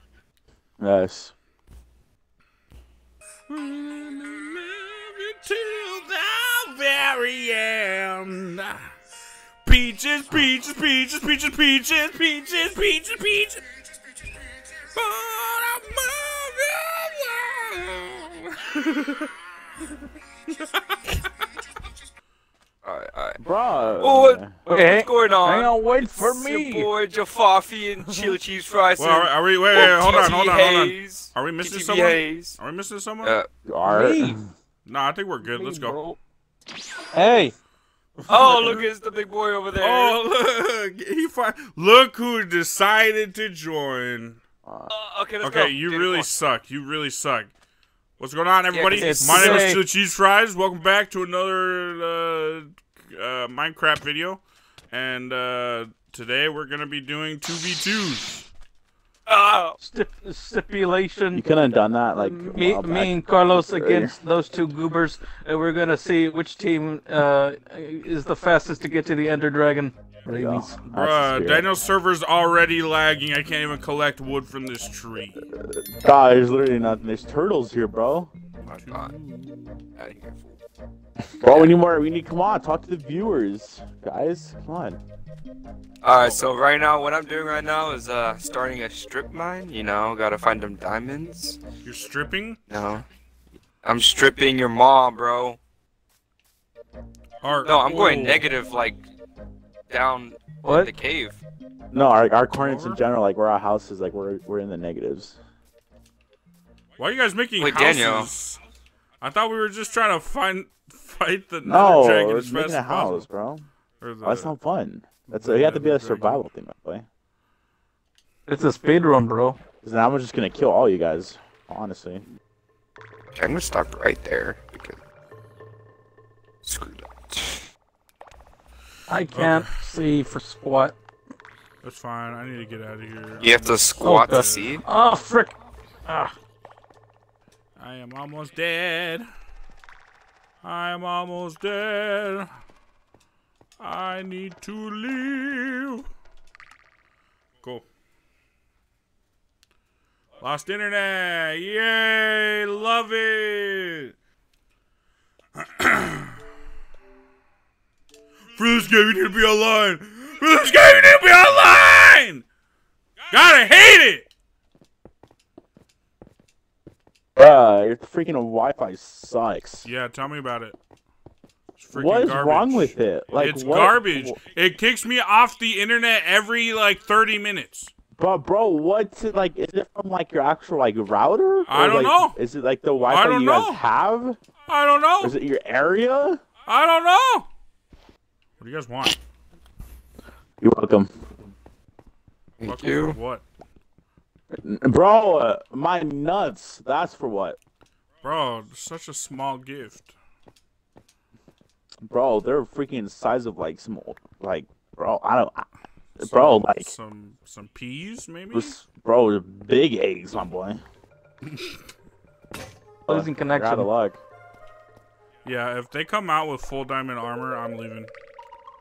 Yes. Till the very end. Peaches, peaches, peaches, peaches, peaches, peaches, peaches, peaches. Alright, alright. Bro. Oh, what, Okay, what's going on? Hang on, wait for It's me. Your boy Jafafi and chili cheese fries. Well, are, are we? Wait, wait, hold on, hold on, hold on. Are we missing someone? Hayes. Are we missing someone? Uh, Alright. Me. Nah, I think we're good. Let's go. Hey, oh, look, it's the big boy over there. Oh, look! He fi- look who decided to join. Uh, okay, let's go. Okay, you Get really going. suck. You really suck. What's going on, everybody? it's My name is. Chili Cheese Fries. Welcome back to another uh, uh, Minecraft video, and uh, today we're gonna be doing two v twos. Oh, stip- stipulation. You couldn't have done that like me, me and Carlos Earlier. against those two goobers, and we're gonna see which team uh, is the fastest to get to the Ender Dragon. There you go. Ladies. That's the Bruh, spirit. Daniel's server's already lagging. I can't even collect wood from this tree. God, there's literally nothing. There's turtles here, bro. my God. Out of here, fool. Bro, we need more. We need. Come on, talk to the viewers, guys. Come on. Alright, so right now, what I'm doing right now is uh starting a strip mine. You know, gotta find them diamonds. You're stripping? No. I'm stripping your mom, bro. Or No, I'm going negative, like, down in What? the cave. No, our, our coordinates in general, like where our house is, like we're we're in the negatives. Why are you guys making Wait, houses? Daniel. I thought we were just trying to find fight the No, Nether dragon we're as making fast a as possible. house, bro. Or the- Oh, that's not fun. That's the a, you have to be a Nether dragon. survival thing, that way. It's a speed run, bro. Because then I'm just gonna kill all you guys, honestly. I'm gonna stop right there. Because... Screw that. I can't see for squat. That's fine. I need to get out of here. You have to squat Okay. to see. Oh frick! Ah, I am almost dead. I am almost dead. I need to leave. Cool. Lost internet. Yay! Love it. For this game, you need to be online. For this game, you need to be online. Gotta hate it. Bruh, your freaking Wi-Fi sucks. Yeah, tell me about it. It's freaking What is garbage. wrong with it? Like, it's what- garbage. It kicks me off the internet every like 30 minutes. But bro, what's it like? Is it from like your actual like router? I Or, don't like, know. Is it like the Wi-Fi you know. guys have? I don't know. Is it your area? I don't know. What do you guys want? You're welcome, Thank Fuck for you. what? N- bro. Uh, my nuts. That's for what, Bro, such a small gift. bro. They're freaking size of like some like, bro. I don't, I- bro. Like, some some peas maybe? bro, big eggs, my boy. losing You're out of connection. luck. Yeah, if they come out with full diamond armor, I'm leaving.